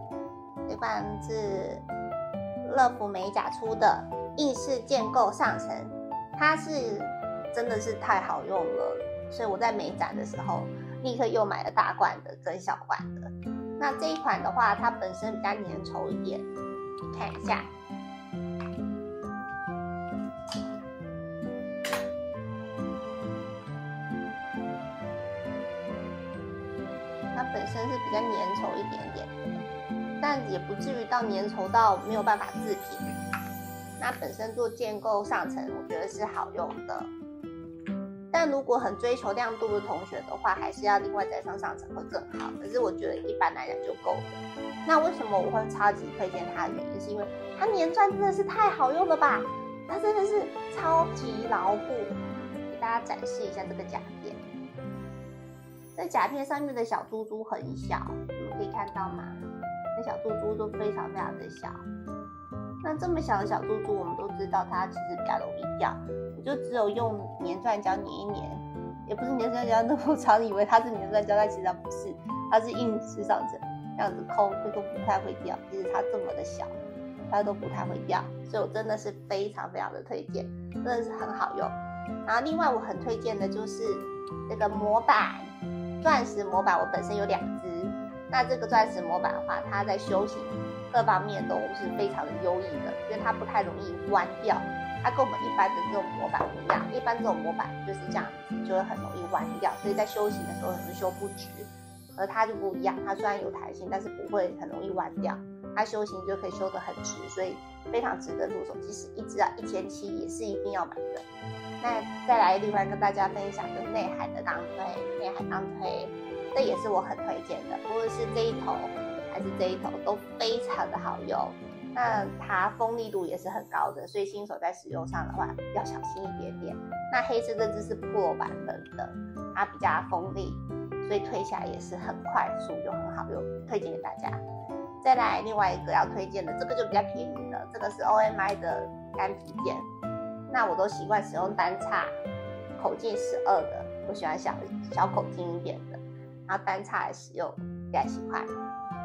这罐是乐福美甲出的硬式建构上层，它是真的是太好用了，所以我在美展的时候立刻又买了大罐的跟小罐的。那这一款的话，它本身比较粘稠一点，看一下。它本身是比较粘稠一点点，但也不至于到粘稠到没有办法制品。那本身做建构上层，我觉得是好用的。但如果很追求亮度的同学的话，还是要另外再上上层会更好。可是我觉得一般来讲就够了。那为什么我会超级推荐它的原因，是因为它粘钻真的是太好用了吧？它真的是超级牢固。给大家展示一下这个甲片。这甲片上面的小珠珠很小，你们可以看到吗？那小珠珠都非常非常的小。那这么小的小珠珠，我们都知道它其实比较容易掉。我就只有用粘钻胶粘一粘，也不是粘钻胶，那我常以为它是粘钻胶，但其实它不是，它是硬式上层，这样子抠它都不太会掉。其实它这么的小，它都不太会掉，所以我真的是非常非常的推荐，真的是很好用。然后另外我很推荐的就是这个模板。钻石模板我本身有两只，那这个钻石模板的话，它在修行各方面都是非常的优异的，因为它不太容易弯掉。它跟我们一般的这种模板不一样，一般这种模板就是这样子，就会很容易弯掉，所以在修行的时候很容易修不直。而它就不一样，它虽然有弹性，但是不会很容易弯掉。它修行就可以修得很直，所以非常值得入手。即使一只啊一千七也是一定要买的。那再来另外跟大家分享的内海的钢推，内海钢推，这也是我很推荐的，不论是这一头还是这一头都非常的好用。那它锋利度也是很高的，所以新手在使用上的话要小心一点点。那黑色这只是 Pro 版本的，它比较锋利，所以推起来也是很快速又很好用，推荐给大家。再来另外一个要推荐的，这个就比较便宜了，这个是 OMI 的干皮垫。那我都习惯使用单叉，口径十二的，我喜欢小小口径一点的，然后单叉来使用比较喜欢。